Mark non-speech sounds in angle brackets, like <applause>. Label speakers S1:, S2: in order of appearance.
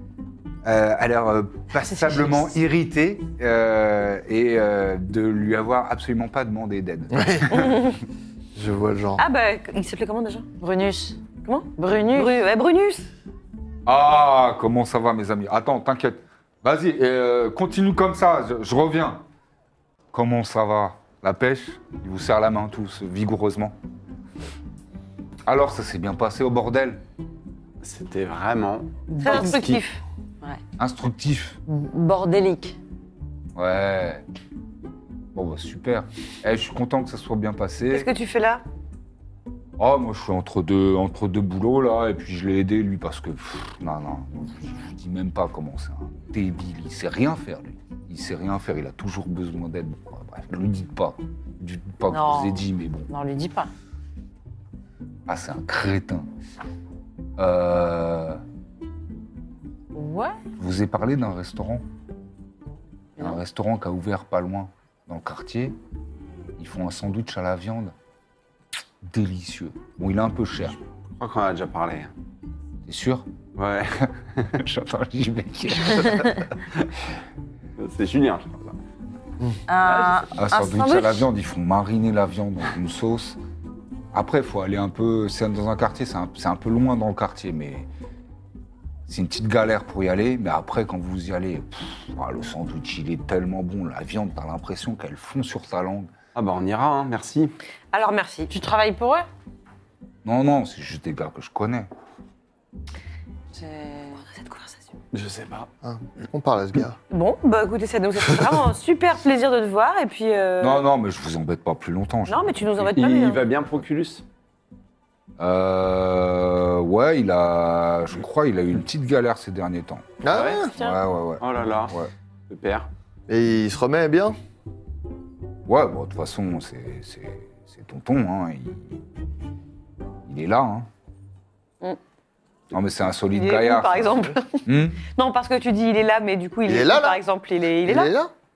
S1: euh, a l'air euh, passablement irritée euh, et euh, de lui avoir absolument pas demandé d'aide.
S2: <laughs> Je vois le genre.
S3: Ah, bah, il s'appelait comment déjà
S4: Brunus.
S3: Comment
S4: Brunus.
S3: Bru- ouais, Brunus
S1: Ah, comment ça va mes amis Attends, t'inquiète. Vas-y, euh, continue comme ça, je, je reviens. Comment ça va La pêche Il vous serre la main tous, vigoureusement. Alors, ça s'est bien passé au bordel
S5: C'était vraiment.
S3: Très instructif.
S1: Instructif.
S4: Bordélique.
S1: Ouais. Bon, bah super. Eh, je suis content que ça soit bien
S3: Qu'est-ce
S1: passé.
S3: que tu fais là
S1: Oh, moi, je suis entre deux, entre deux boulots, là, et puis je l'ai aidé, lui, parce que... pff, non, non, je, je dis même pas comment c'est un débile. Il sait rien faire, lui. Il sait rien faire, il a toujours besoin d'aide. Quoi. Bref, ne lui dites pas. Ne lui dites pas que
S4: Non.
S1: je vous ai dit, mais bon.
S4: Non, lui dis pas.
S1: Ah, c'est un crétin. Euh,
S4: Ouais.
S1: je vous ai parlé d'un restaurant. Il y a Un restaurant qui a ouvert pas loin, dans le quartier. Ils font un sandwich à la viande. Délicieux. Bon, il est un peu cher,
S5: Je crois qu'on en a déjà parlé. hein.
S1: c'est sûr
S5: Ouais.
S1: J'entends le mec.
S5: <laughs> c'est Julien, je pense.
S4: Un,
S1: Ah,
S4: un
S1: ça, donc ça, la
S4: sandwich.
S1: viande, ils font mariner la viande dans une sauce. Après, faut aller un peu. C'est dans un quartier, c'est un, c'est un peu loin dans le quartier, mais c'est une petite galère pour y aller. Mais après, quand vous y allez, pff, ah, le sandwich, il est tellement bon. La viande, t'as l'impression qu'elle fond sur ta langue.
S5: Ah bah on ira, hein, merci.
S3: Alors merci.
S4: Tu travailles pour eux
S1: Non, non, c'est juste des gars que je connais.
S3: Cette conversation.
S5: Je sais pas.
S2: On parle à ce gars.
S3: Bon, bah écoutez, ça nous a fait vraiment un super plaisir de te voir et puis. euh,
S1: Non, non, mais je vous embête pas plus longtemps. je-
S3: non, mais tu nous embêtes
S5: Il,
S3: pas. mais,
S5: il
S3: hein.
S5: va bien Proculus
S1: Euh, ouais, il a. Je crois il a eu une petite galère ces derniers temps.
S2: Ah
S5: ouais
S1: Ouais, ouais,
S3: Tiens.
S1: ouais.
S5: Oh là là.
S1: Ouais.
S5: Le père.
S2: Et il se remet bien
S1: Ouais, bon, de toute façon, c'est c'est- c'est tonton, hein. Il, il est là, hein.
S3: Mm.
S1: Non, mais c'est un solide
S3: Il est où,
S1: gaillard.
S3: par exemple.
S1: Hmm
S3: Non, parce que tu dis il est là, mais du coup il,
S2: Il
S3: est
S2: est là, là
S3: Par exemple, il est, il est là. Ah,